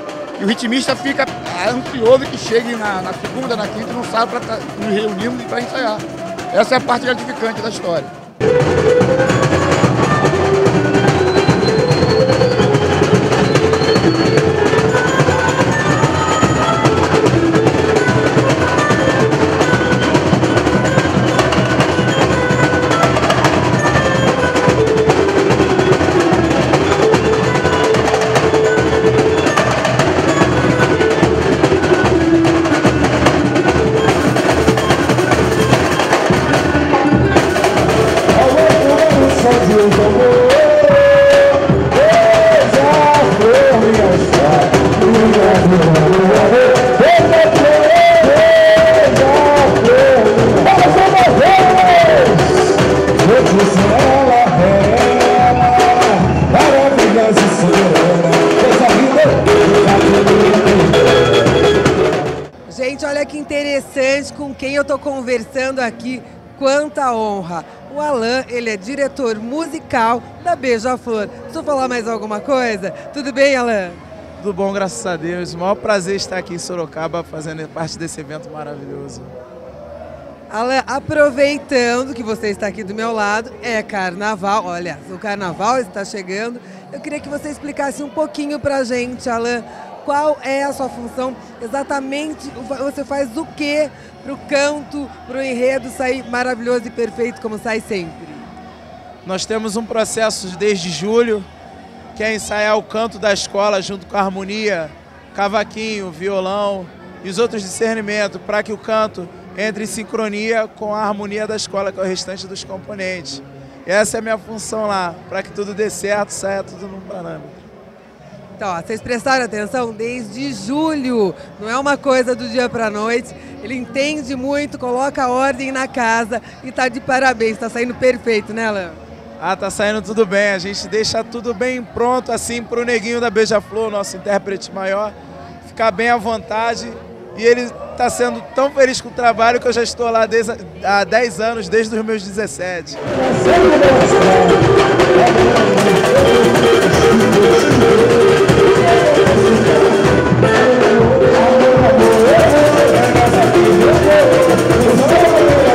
E o ritmista fica ansioso que chegue na, na segunda, na quinta no sábado para nos reunirmos e para ensaiar. Essa é a parte gratificante da história. Diretor musical da Beija-Flor. Deixa eu falar mais alguma coisa? Tudo bem, Alan? Tudo bom, graças a Deus. O maior prazer estar aqui em Sorocaba fazendo parte desse evento maravilhoso. Alan, aproveitando que você está aqui do meu lado, é carnaval. Olha, o carnaval está chegando. Eu queria que você explicasse um pouquinho pra gente, Alan, qual é a sua função exatamente, você faz o que para o canto, para o enredo sair maravilhoso e perfeito como sai sempre? Nós temos um processo desde julho, que é ensaiar o canto da escola junto com a harmonia, cavaquinho, violão e os outros discernimentos, para que o canto entre em sincronia com a harmonia da escola, que é o restante dos componentes. Essa é a minha função lá, para que tudo dê certo, saia tudo num parâmetro. Então, ó, vocês prestaram atenção desde julho, não é uma coisa do dia para noite. Ele entende muito, coloca ordem na casa e tá de parabéns, tá saindo perfeito, né, Alain? Ah, tá saindo tudo bem. A gente deixa tudo bem pronto assim pro neguinho da Beija-Flor, nosso intérprete maior, ficar bem à vontade. E ele tá sendo tão feliz com o trabalho que eu já estou lá desde, há 10 anos, desde os meus 17.